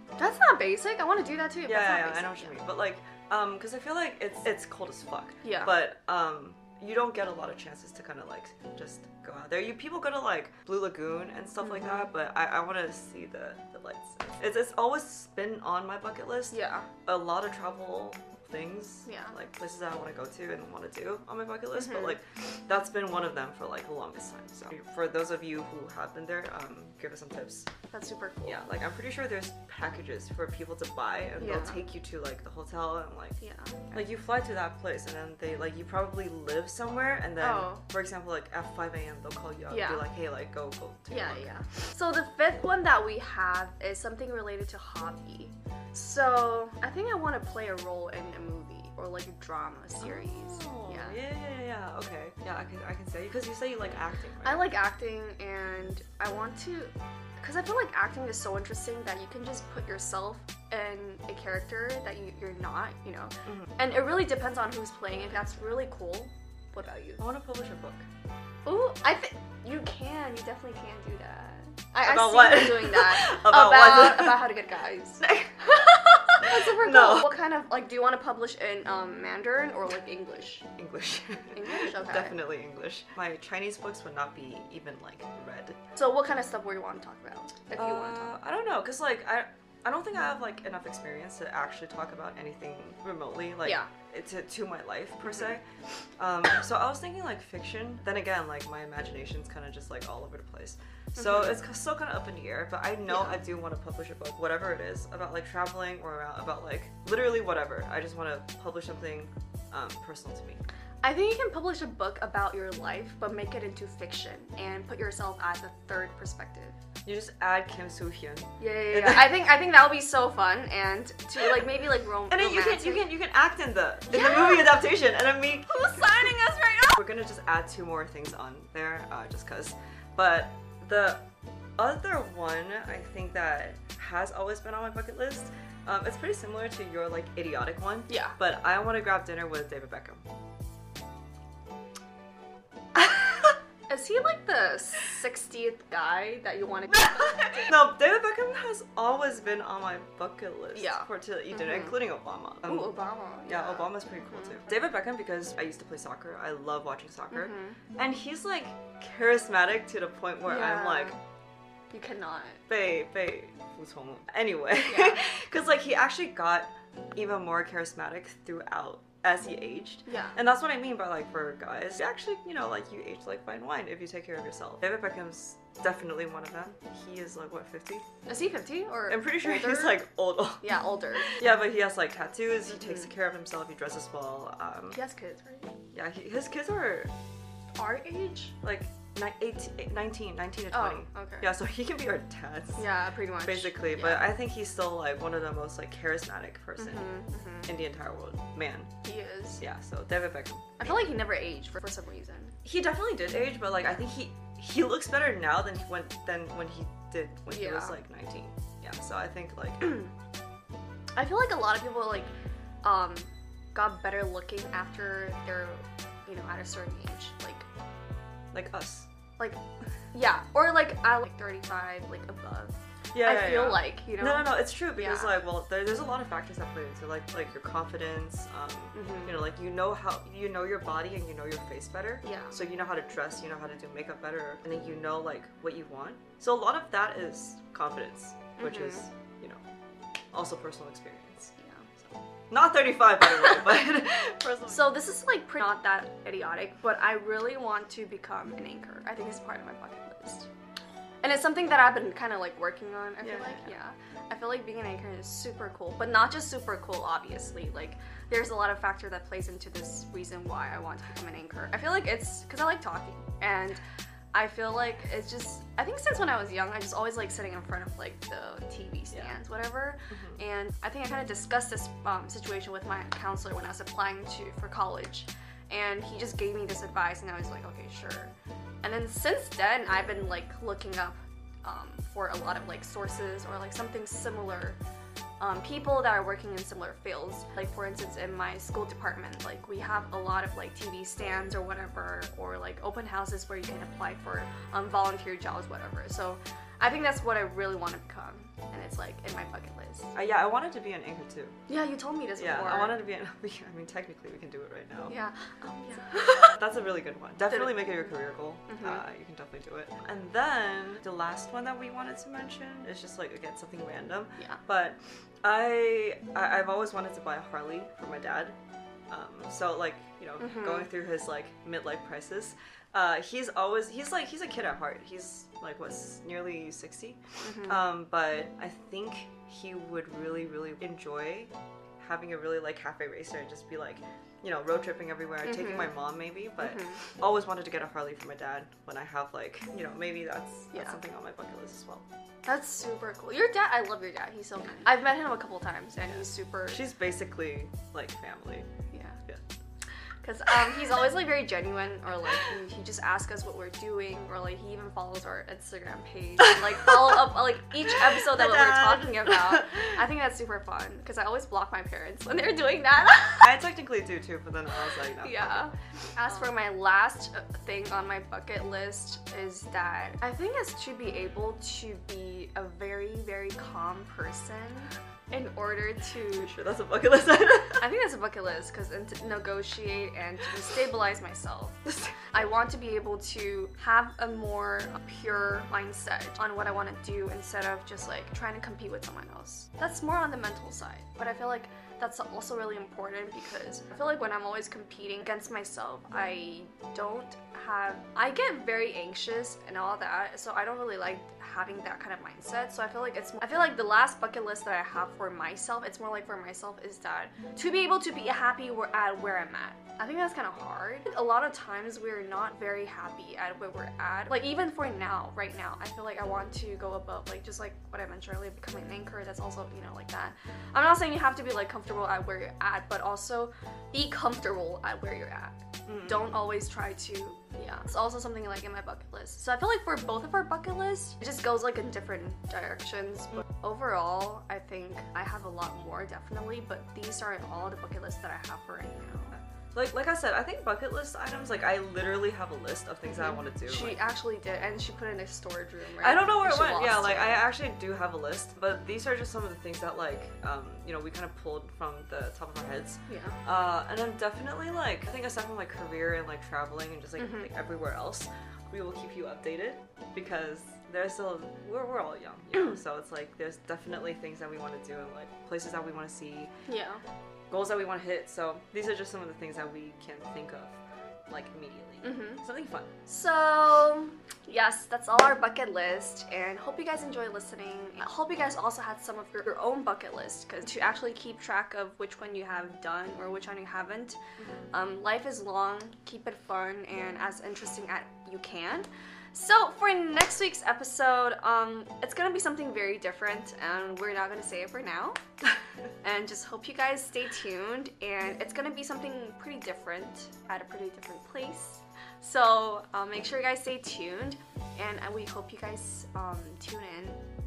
That's not basic. I want to do that too. but Yeah, that's not yeah, yeah, I basic. know what you mean. But like, um, because I feel like it's it's cold as fuck. Yeah. But um, you don't get a lot of chances to kind of like just go out there. You people go to like Blue Lagoon and stuff like Mm-hmm. that, but I, I want to see the the lights. It's it's always been on my bucket list. Yeah. A lot of travel things. Yeah. Mm-hmm. Like places that I want to go to and want to do on my bucket list, but like that's been one of them for like the longest time. So for those of you who have been there, um, give us some tips. That's super cool. Yeah, like I'm pretty sure there's packages for people to buy, and Yeah. they'll take you to like the hotel and like Yeah. like you fly to that place, and then they like you probably live somewhere, and then Oh. for example like at 5 a.m. they'll call you up Yeah. and be like, hey, like go go. Take a Yeah, look." yeah. So the fifth one that we have is something related to hobby. So I think I want to play a role in a movie or like a drama series. Oh, yeah. yeah. yeah, yeah, yeah. Okay. Yeah, I can I can say because you say you like acting. Right? I like acting and I want to because I feel like acting is so interesting that you can just put yourself in a character that you, you're not, you know. And it really depends on who's playing it. That's really cool. What about you? I want to publish a book. Ooh, I think you can. You definitely can do that. I, About I see what? you doing that. About what? about, about how to get guys. That's super cool. No. What kind of like do you want to publish in um, Mandarin or like English? English. English? Okay. Definitely English. My Chinese books would not be even like read. So what kind of stuff would you want to talk about if you Uh, want to? Talk? I don't know, cause like I, I don't think I have like enough experience to actually talk about anything remotely like Yeah. it- to to my life per se. Um, so I was thinking like fiction. Then again, like my imagination's kind of just like all over the place. So it's it's still kind of up in the air, but I know Yeah. I do want to publish a book, whatever it is, about like traveling or about, about like literally whatever. I just want to publish something um, personal to me. I think you can publish a book about your life, but make it into fiction and put yourself as a third perspective. You just add Kim Soo Hyun Yeah, yeah, yeah. I think I think that would be so fun and to like maybe like rom- And then you can you romantic- can you can act in the in the Yeah. movie adaptation, and I mean, Who's signing us right now? we're gonna just add two more things on there, uh, just cause. But the other one I think that has always been on my bucket list. Um, it's pretty similar to your like idiotic one. Yeah. But I want to grab dinner with David Beckham. Is he like the 60th guy that you want to? no, David Beckham has always been on my bucket list. Yeah. Mm-hmm. For to eat dinner, including Obama. Um, Ooh, Obama. Yeah, Obama's pretty cool too. Mm-hmm. David Beckham, because I used to play soccer, I love watching soccer. And he's like charismatic to the point where I'm Mm-hmm. Yeah. like, You cannot. Bei, Bei, Anyway, Yeah. because like he actually got even more charismatic throughout as he aged. Yeah. And that's what I mean by like for guys, actually, you know, like you age like fine wine if you take care of yourself. David Beckham's definitely one of them. He is like what, 50? Is he 50 or? I'm pretty sure older? he's like old. old. Yeah, Mm-hmm. older. Yeah, but he has like tattoos. He takes care of himself. He dresses well. Um, He has kids, right? yeah, he, his kids are Our age? like ni- 18, 19, 19 to 20. Oh, okay. Yeah, so he can be our dads. Yeah, pretty much. Basically, Yeah. Mm-hmm. but I think he's still like one of the most like charismatic person in the entire world. Man. he is. Yeah, so David Beckham. I feel like he never aged for, for some reason. He definitely did age, but like I think he he looks better now than he when than when he did when he was Yeah. like 19. Yeah, so I think like I feel like a lot of people like um got better looking after they're you know at a certain age, like like us. like yeah, or like at like 35, like above. Yeah, I yeah, feel yeah. like you know. No, no, no. It's true because Yeah. like, well, there, there's a lot of factors that play into like, like your confidence. Um, Mm-hmm. You know, like you know how you know your body and you know your face better. Yeah. So you know how to dress, you know how to do makeup better, and then you know like what you want. So a lot of that is confidence, which is Mm-hmm. you know also personal experience. Yeah. Not 35 by the way, but personal. So this is like pretty not that idiotic, but I really want to become an anchor. I think it's part of my bucket list. And it's something that I've been kind of like working on. I feel Yeah. like, yeah. I feel like being an anchor is super cool, but not just super cool, obviously. Like, there's a lot of factor that plays into this reason why I want to become an anchor. I feel like it's because I like talking, and I feel like it's just. I think since when I was young, I just always like sitting in front of like the TV stands, whatever. And I think I kind of discussed this um, situation with my counselor when I was applying to for college. and he just gave me this advice, and I was like, okay, sure. And then since then, I've been like looking up um, for a lot of like sources or like something similar. Um, people that are working in similar fields. Like for instance, in my school department, like we have a lot of like TV stands or whatever, or like open houses where you can apply for um, volunteer jobs, whatever. So I think that's what I really want to become, and it's like in my bucket list. Uh, yeah, I wanted to be an anchor too. Yeah, you told me this Yeah, before. I wanted to be an. I mean, technically, we can do it right now. Yeah. Um, yeah. That's a really good one. Definitely make it your career goal. Mhm. Uh, you can definitely do it. And then the last one that we wanted to mention is just like again something random. Yeah. But I, I I've always wanted to buy a Harley for my dad. Um, so like you know going through his like midlife crisis, uh, he's always he's like he's a kid at heart. He's like what's nearly 60 Um, but I think he would really really enjoy having a really like cafe racer and just be like you know road tripping everywhere taking my mom maybe but always wanted to get a harley for my dad when i have like you know maybe that's, that's Yeah. something on my bucket list as well That's super cool. Your dad, I love your dad. He's so nice. I've met him a couple times, and he's super. She's basically like family. yeah. Yeah. Because um, he's always like very genuine, or like he, he just asks us what we're doing, or like he even follows our Instagram page, and, like follow up like each episode that My we're dad. talking about. I think that's super fun because I always block my parents when they're doing that. I technically do too, but then I was like, no. yeah. As for my last uh, thing on my bucket list is that I think I should be able to be a very very calm person in order to Sure, that's a bucket list item. I think that's a bucket list because to negotiate and to stabilize myself. I want to be able to have a more pure mindset on what I want to do instead of just like trying to compete with someone else. That's more on the mental side, but I feel like that's also really important because I feel like when I'm always competing against myself, I don't have I get very anxious and all that, so I don't really like having that kind of mindset. So I feel like it's I feel like the last bucket list that I have for myself, it's more like for myself is that to be able to be happy where at where I'm at. I think that's kind of hard. A lot of times we're not very happy at where we're at. Like even for now, right now, I feel like I want to go above, like just like what I mentioned earlier, becoming an anchor. That's also you know like that. I'm not saying you have to be like comfortable at where you're at, but also be comfortable at where you're at. Don't always try to. Yeah, it's also something like in my bucket list. So I feel like for both of our bucket lists, it just goes like in different directions. But overall, I think I have a lot more definitely, but these are all the bucket lists that I have for right now. like, like I said, I think bucket list items. Like, I literally have a list of things that I want to do. She Like, actually did, and she put it in a storage room. Right? I don't know where it She went. Yeah, lost like it. I actually do have a list, but these are just some of the things that like, um, you know, we kind of pulled from the top of our heads. yeah. Uh, and I'm definitely like, I think aside from like career and like traveling and just like, Mm-hmm. like everywhere else, we will keep you updated because there's still we're, we're all young, you know. so it's like there's definitely things that we want to do and like places that we want to see, Yeah. goals that we want to hit. So these are just some of the things that we can think of like immediately. Something fun. So, yes, that's all our bucket list, and hope you guys enjoy listening. I hope you guys also had some of your, your own bucket list, because to actually keep track of which one you have done or which one you haven't, um, life is long, keep it fun and as interesting as you can. So, for next week's episode, um, it's gonna be something very different, and we're not gonna say it for now. and just hope you guys stay tuned, and it's gonna be something pretty different at a pretty different place. So uh, make sure you guys stay tuned, and uh, we hope you guys um, tune in.